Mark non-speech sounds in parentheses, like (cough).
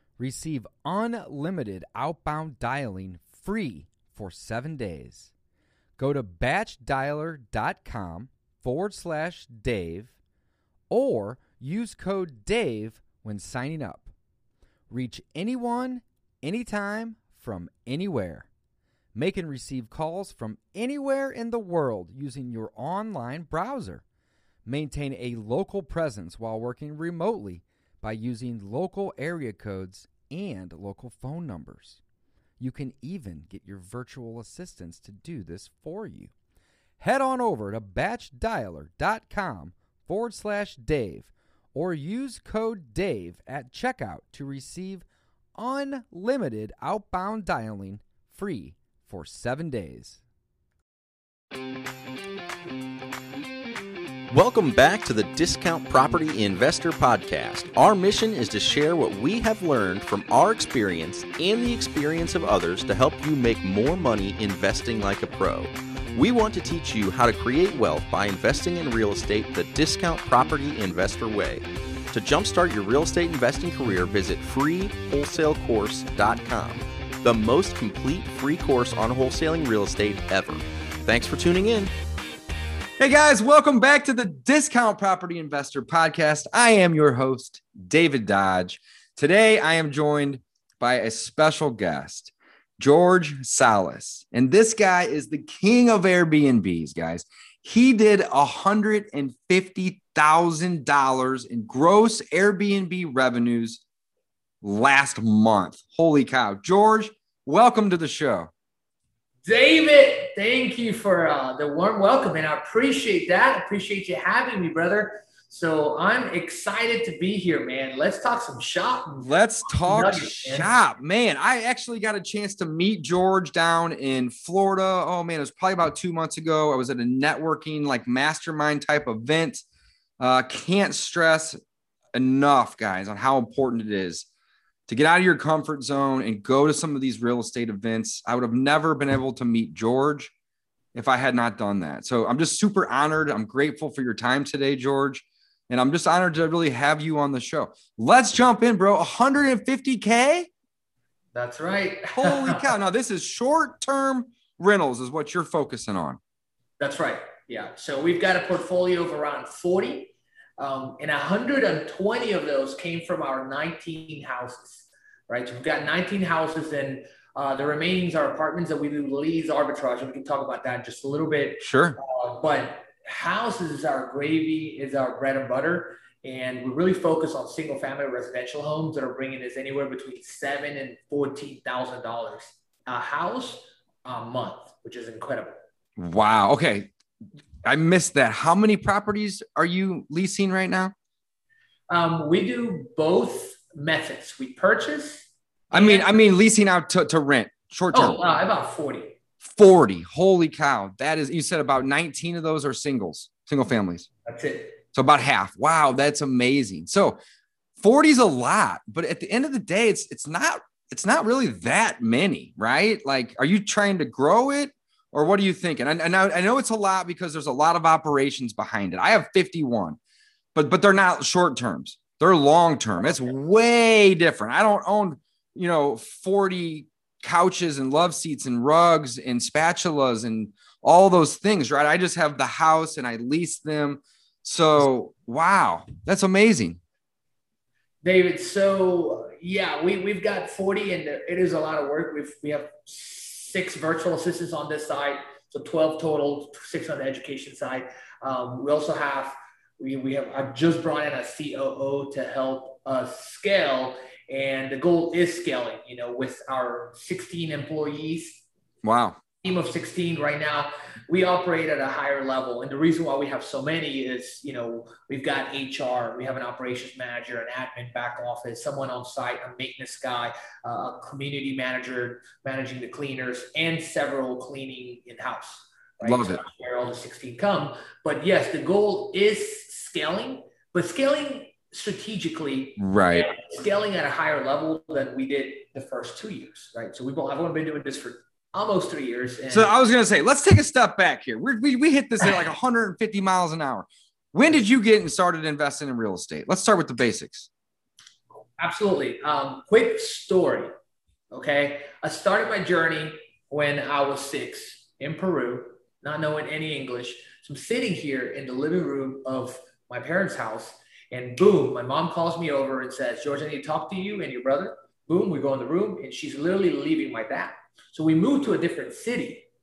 Receive unlimited outbound dialing free for seven days. Go to batchdialer.com forward slash Dave or use code DAVE when signing up. Reach anyone, anytime, from anywhere. Make and receive calls from anywhere in the world using your online browser. Maintain a local presence while working remotely by using local area codes and local phone numbers. You can even get your virtual assistants to do this for you. Head on over to batchdialer.com forward slash Dave or use code DAVE at checkout to receive unlimited outbound dialing free for seven days. Welcome back to the Discount Property Investor Podcast. Our mission is to share what we have learned from our experience and the experience of others to help you make more money investing like a pro. We want to teach you how to create wealth by investing in real estate the Discount Property Investor way. To jumpstart your real estate investing career, visit freewholesalecourse.com, the most complete free course on wholesaling real estate ever. Thanks for tuning in. Hey guys, welcome back to the Discount Property Investor Podcast. I am your host, David Dodge. Today I am joined by a special guest, George Salas. And this guy is the king of Airbnbs, guys. He did $150,000 in gross Airbnb revenues last month. Holy cow. George, welcome to the show. David, thank you for uh, the warm welcome, and I appreciate that. Appreciate you having me, brother. So I'm excited to be here, man. Let's talk some shop. Let's talk Nuggets, shop, man. I actually got a chance to meet George down in Florida. Oh man, it was probably about two months ago. I was at a networking like mastermind type event. Uh, can't stress enough, guys, on how important it is to get out of your comfort zone and go to some of these real estate events. I would have never been able to meet George if I had not done that. So I'm just super honored. I'm grateful for your time today, George. And I'm just honored to really have you on the show. Let's jump in, bro. 150K? That's right. (laughs) Holy cow. Now, this is short term rentals, is what you're focusing on. That's right. Yeah. So we've got a portfolio of around 40. Um, and 120 of those came from our 19 houses, right? So we've got 19 houses, and uh, the remaining are apartments that we do lease arbitrage. And we can talk about that just a little bit. Sure. Uh, but houses is our gravy, is our bread and butter. And we really focus on single family residential homes that are bringing us anywhere between seven and fourteen thousand dollars a house a month, which is incredible. Wow. Okay, I missed that. How many properties are you leasing right now? Um, we do both methods. We purchase. I mean, I mean, leasing out to, to rent short term. Oh, uh, about 40. 40. Holy cow. That is, you said about 19 of those are singles, single families. That's it. So about half. Wow. That's amazing. So 40 is a lot, but at the end of the day, it's, it's not, it's not really that many, right? Like, are you trying to grow it? Or what are you thinking? And, and I, I know it's a lot because there's a lot of operations behind it. I have 51, but but they're not short terms. They're long term. It's way different. I don't own, you know, 40 couches and love seats and rugs and spatulas and all those things, right? I just have the house and I lease them. So, wow, that's amazing. David, so yeah, we, we've got 40 and it is a lot of work. We've, we have six virtual assistants on this side, so 12 total, six on the education side. Um, we also have we, we have I've just brought in a COO to help us scale, and the goal is scaling. You know, with our 16 employees. Wow team of 16 right now we operate at a higher level. And the reason why we have so many is you know we've got hr we have an operations manager an admin back office someone on site a maintenance guy a community manager managing the cleaners and several cleaning in-house right? love so it. where all the 16 come. But yes the goal is scaling but scaling strategically. Right. Scaling at a higher level than we did the first two years right? So we've only been doing this for almost three years. so I was going to say, let's take a step back here. We're, we we hit this at like (laughs) 150 miles an hour. When did you get and started investing in real estate? Let's start with the basics. Absolutely. Um, quick story. Okay. I started my journey when I was six in Peru, not knowing any English. So I'm sitting here in the living room of my parents' house, and boom, my mom calls me over and says, George, I need to talk to you and your brother. Boom, we go in the room, and she's literally leaving my dad. So we moved to a different city,